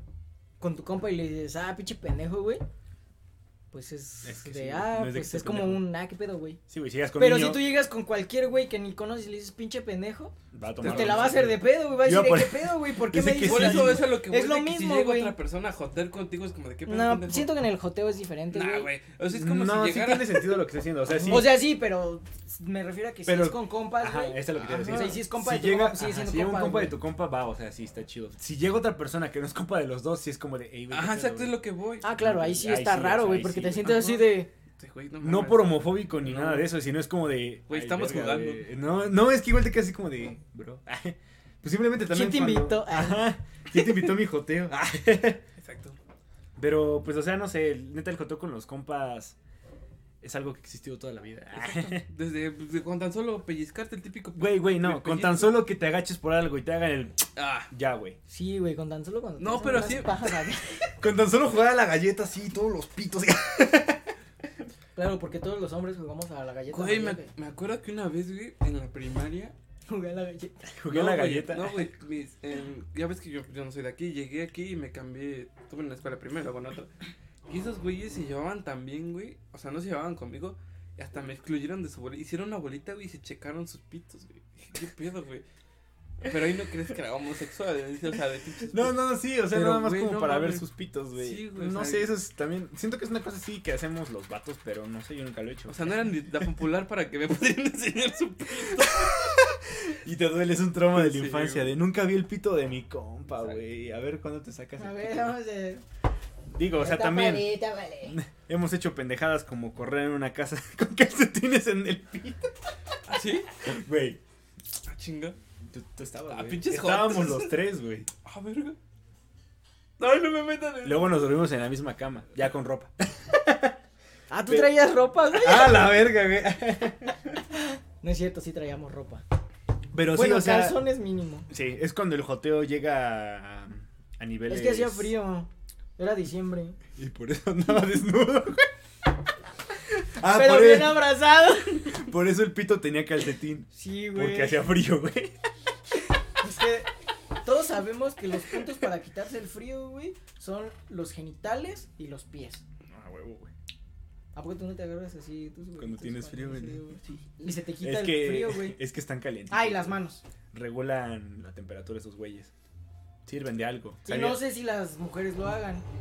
con tu compa y le dices, ah, pinche pendejo, güey, pues es, Es que de, sí, güey, ah, no es de que pues esté es como pendejo. un, ah, qué pedo, güey. Sí, güey, si llegas con Pero un si niño, tú llegas con cualquier güey que ni conoces y le dices, pinche pendejo, va a pues tomar te la la va a hacer de pedo, güey, va a Yo decir, "Eh, por- qué pedo, güey, ¿por qué Yo sé me que dices Por sí. eso, así?". eso es lo que Es de lo que mismo, si llega güey. otra persona a joder contigo es como de qué No, siento que en el joteo es diferente, Nah, güey. güey. O sea, es como no, si sí llegara tiene sentido lo que estoy diciendo. O sea, sí. O sea, sí, pero me refiero a que Pero- si es con compas, Ajá, güey. eso es lo que te Ajá. decía. O sea, y si es compa de tu llega, compa, sigue ajá, siendo si llega un compa, compa de güey. tu compa, va, o sea, sí, está chido. Si llega otra persona que no es compa de los dos, sí es como de, "Ey, güey, qué Ajá, pedo, exacto, güey". es lo que voy. Ah, claro, ahí sí Ahí está sí, o raro, sea, güey, ahí porque sí, te güey. sientes Ajá. así de... Este güey, No mames. por homofóbico ni No. nada de eso, sino es como de. Güey, "Ay, estamos jugando". güey. No, no, es que igual te quedas así como de. Bro. Pues simplemente también. ¿Quién te cuando- invitó? Ah. Ajá. ¿Quién te invitó a mi joteo? Ah. Exacto. Pero, pues, o sea, no sé. el- Neta, el joteo con los compas es algo que ha existido toda la vida. Ah. Desde, desde con tan solo pellizcarte el típico Güey, güey, Me no. Con tan pellizco. solo que te agaches por algo y te hagan el. Ah, Ya, güey. Sí, güey, con tan solo cuando te No, hacen pero unas sí- pajas acá. Con tan solo jugar a la galleta así, todos los pitos. Claro, porque todos los hombres jugamos a la galleta. Güey, me, María, me acuerdo que una vez, güey, en la primaria. Jugué a la galleta. Jugué a No, la güey, galleta. No, güey, mis, em, ya ves que yo, yo no soy de aquí. Llegué aquí y me cambié. Estuve en la escuela primero con otra. Y esos güeyes se llevaban también, güey. O sea, no se llevaban conmigo. Y hasta me excluyeron de su bolita. Hicieron una bolita, güey, y se checaron sus pitos, güey. Dije, ¿Qué pedo, güey? Pero ahí no crees que era homosexual, ¿eh? o sea, de pinches- No, no, sí, o sea, Pero, nada más güey, como no para ver mames. sus pitos, güey. Sí, güey, No o sea, sé, eso es también. Siento que es una cosa así que hacemos los vatos, pero no sé, yo nunca lo he hecho. O sea, no era ni la popular para que me pudieran enseñar su p- y te duele, es un trauma de la Sí, infancia, güey. de nunca vi el pito de mi compa, Exacto. güey. A ver cuándo te sacas. A el ver, pito? vamos a ver. Digo, o sea, también Tápale, tápale. hemos hecho pendejadas como correr en una casa con calcetines en el pito. ¿Ah, ¿Sí? Güey, Ah, chinga. tú, tú estabas. Ah, güey. pinches Estábamos jotos. los tres, güey. Ah, verga. Ay, no me metan en Luego nos dormimos en la misma cama, ya con ropa. Ah, ¿tú Ve- traías ropa, güey? ¡Ah, la verga, güey! No es cierto, sí traíamos ropa. Pero bueno, sí, o sea. calzones mínimo. Sí, es cuando el joteo llega a, a niveles. Es que hacía frío. Era diciembre. Y por eso andaba desnudo, güey. Ah, Pero por, bien e- abrazado. por eso el pito tenía calcetín. Sí, güey. Porque hacía frío, güey. Es que todos sabemos que los puntos para quitarse el frío, güey, son los genitales y los pies. Ah, huevo, güey. ¿A poco tú no te agarras así? Tú, güey, Cuando tú tienes frío, güey. Sí. Y se te quita Es el que, frío, güey. es que están calientes. Ah, y las manos. Regulan la temperatura de esos güeyes. Sirven de algo. Y ¿Sabías? no sé si las mujeres lo hagan.